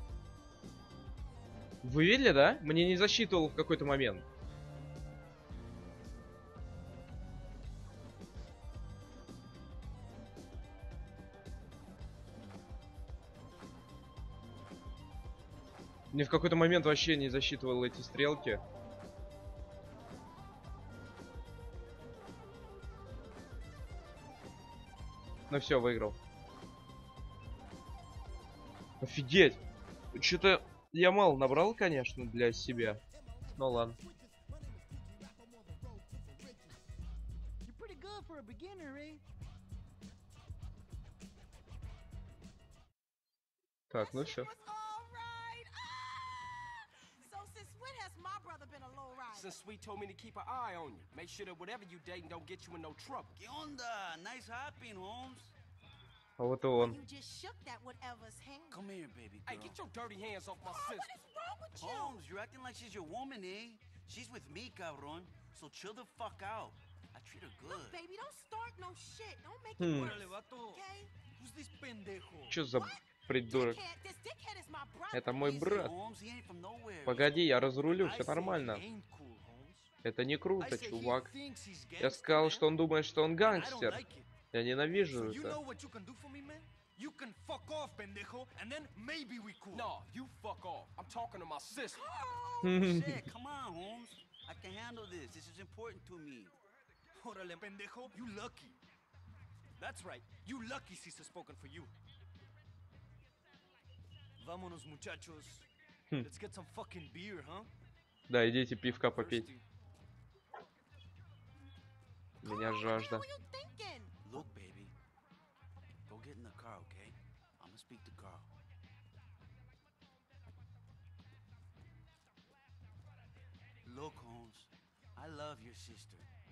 Вы видели, да? Мне не засчитывал в какой-то момент. Мне в какой-то момент вообще не засчитывал эти стрелки. Ну все, выиграл. Офигеть! Что-то я мало набрал, конечно, для себя. Ну ладно. Так, ну все. since Sweet told me to keep an eye on you. Make sure that whatever you dating don't get you in no trouble. ¿Qué onda? Nice hopping, Holmes. Oh, what the one? You just shook that whatever's hand. Come here, baby girl. Hey, get your dirty hands off my oh, sister. what is wrong with you? Holmes, you're acting like she's your woman, eh? She's with me, cabron. So chill the fuck out. I treat her good. Look, baby, don't start no shit. Don't make hmm. it worse. Okay? Who's this pendejo? What? Придурок? Это мой брат. Погоди, я разрулю, все нормально. Это не круто, чувак. Я сказал, что он думает, что он гангстер. Я ненавижу это. you can fuck off, pendejo, and then maybe we cool. No, you fuck off. I'm talking to my sister. Oh, shit, come on, Holmes. I can handle this. This is important to me. Órale, pendejo, you lucky. That's right, you lucky Caesar spoken for you. Vámonos, muchachos. Hmm. Let's get some fucking beer, huh? Да, идите пивка попить. Меня жажда. Look, baby. Go get in the car, okay? I'm gonna speak to Carl. Look, Holmes, I love your sister.